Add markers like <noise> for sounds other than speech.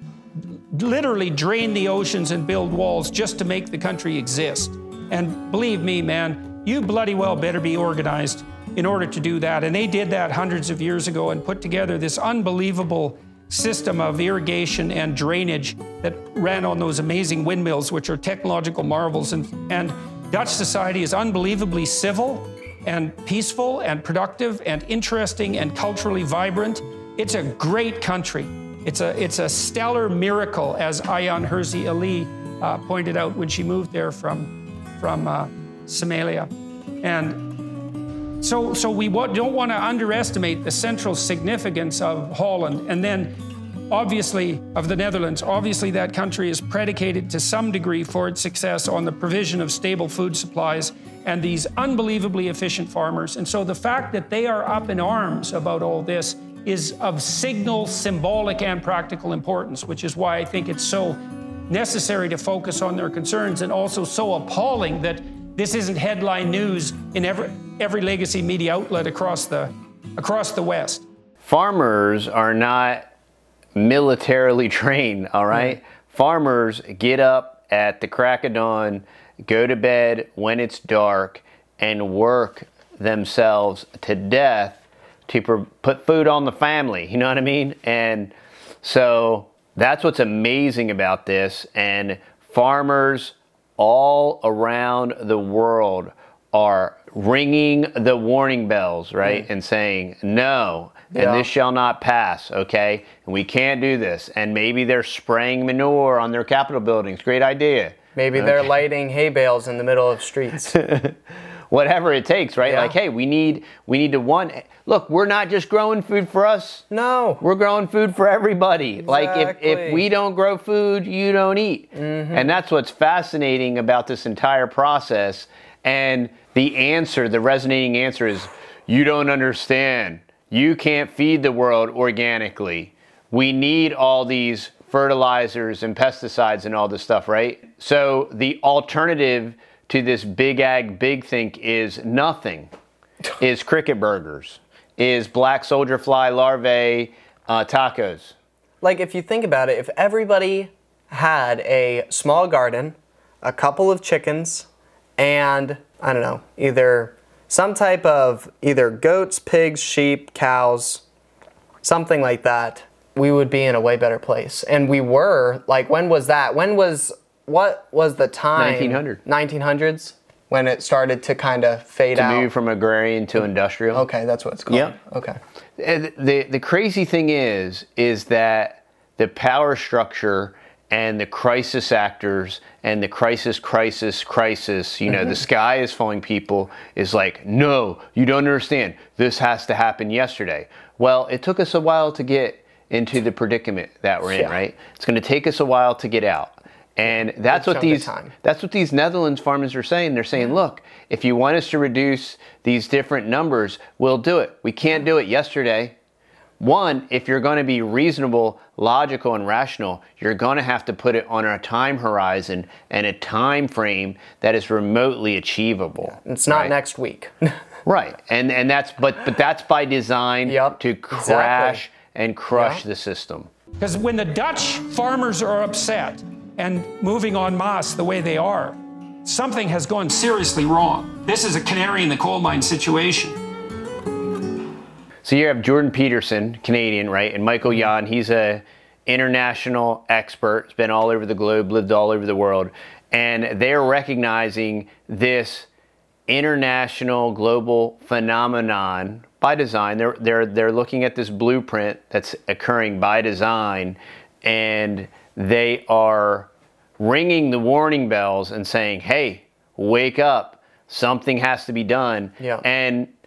literally drain the oceans and build walls just to make the country exist. And believe me, man, you bloody well better be organized in order to do that. And they did that hundreds of years ago and put together this unbelievable system of irrigation and drainage that ran on those amazing windmills, which are technological marvels. And, and Dutch society is unbelievably civil and peaceful and productive and interesting and culturally vibrant. It's a great country. It's a, it's a stellar miracle, as Ayaan Hirsi Ali uh, pointed out when she moved there from, from uh, Somalia. And so, so we don't want to underestimate the central significance of Holland. And then, obviously, of the Netherlands. Obviously, that country is predicated to some degree for its success on the provision of stable food supplies and these unbelievably efficient farmers. And so the fact that they are up in arms about all this is of signal, symbolic, and practical importance, which is why I think it's so necessary to focus on their concerns and also so appalling that this isn't headline news in every, every legacy media outlet across the, across the West. Farmers are not militarily <laughs> trained, all right? Mm-hmm. Farmers get up at the crack of dawn, go to bed when it's dark, and work themselves to death to put food on the family. You know what I mean? And so That's what's amazing about this. And farmers all around the world are ringing the warning bells, right? And saying, no, and this shall not pass, okay? And we can't do this. And maybe they're spraying manure on their Capitol buildings. Great idea. Maybe they're lighting hay bales in the middle of streets. <laughs> Whatever it takes, right? Yeah. Like, hey, we need we need to one look, we're not just growing food for us. no. We're growing food for everybody. Like if, if we don't grow food, you don't eat. Mm-hmm. And that's what's fascinating about this entire process. And the answer, the resonating answer is you don't understand. You can't feed the world organically. We need all these fertilizers and pesticides and all this stuff, right? So the alternative to this big ag, big think is nothing <laughs> is cricket burgers, is black soldier fly larvae uh, tacos. like if you think about it, if everybody had a small garden, a couple of chickens, and I don't know, either some type of either goats, pigs, sheep, cows, something like that, we would be in a way better place. And we were like, when was that? When was what was the time? 1900. 1900s when it started to kind of fade To out. move from agrarian to industrial. okay, that's what it's called. Yeah. Okay. And the the crazy thing is is that the power structure and the crisis actors and the crisis crisis crisis you know Mm-hmm. the <laughs> sky is falling people is like no you don't understand this has to happen yesterday well it took us a while to get into the predicament that we're in Yeah. right it's going to take us a while to get out and that's what these time. that's what these Netherlands farmers are saying. They're saying, look, if you want us to reduce these different numbers, we'll do it. We can't do it yesterday. One, if you're going to be reasonable, logical, and rational, you're going to have to put it on a time horizon and a time frame that is remotely achievable. It's not right? next week. <laughs> Right, and and that's but but that's by design Yep, to exactly. crash and crush Yeah. the system. Because when the Dutch farmers are upset and moving en masse the way they are, something has gone seriously wrong. This is a canary in the coal mine situation. So you have Jordan Peterson, Canadian, right, and Michael mm-hmm. Yon. He's a international expert. He's been all over the globe, lived all over the world, and they're recognizing this international global phenomenon by design. They're they're they're looking at this blueprint that's occurring by design, and they are ringing the warning bells and saying, "Hey, wake up! Something has to be done." Yeah. And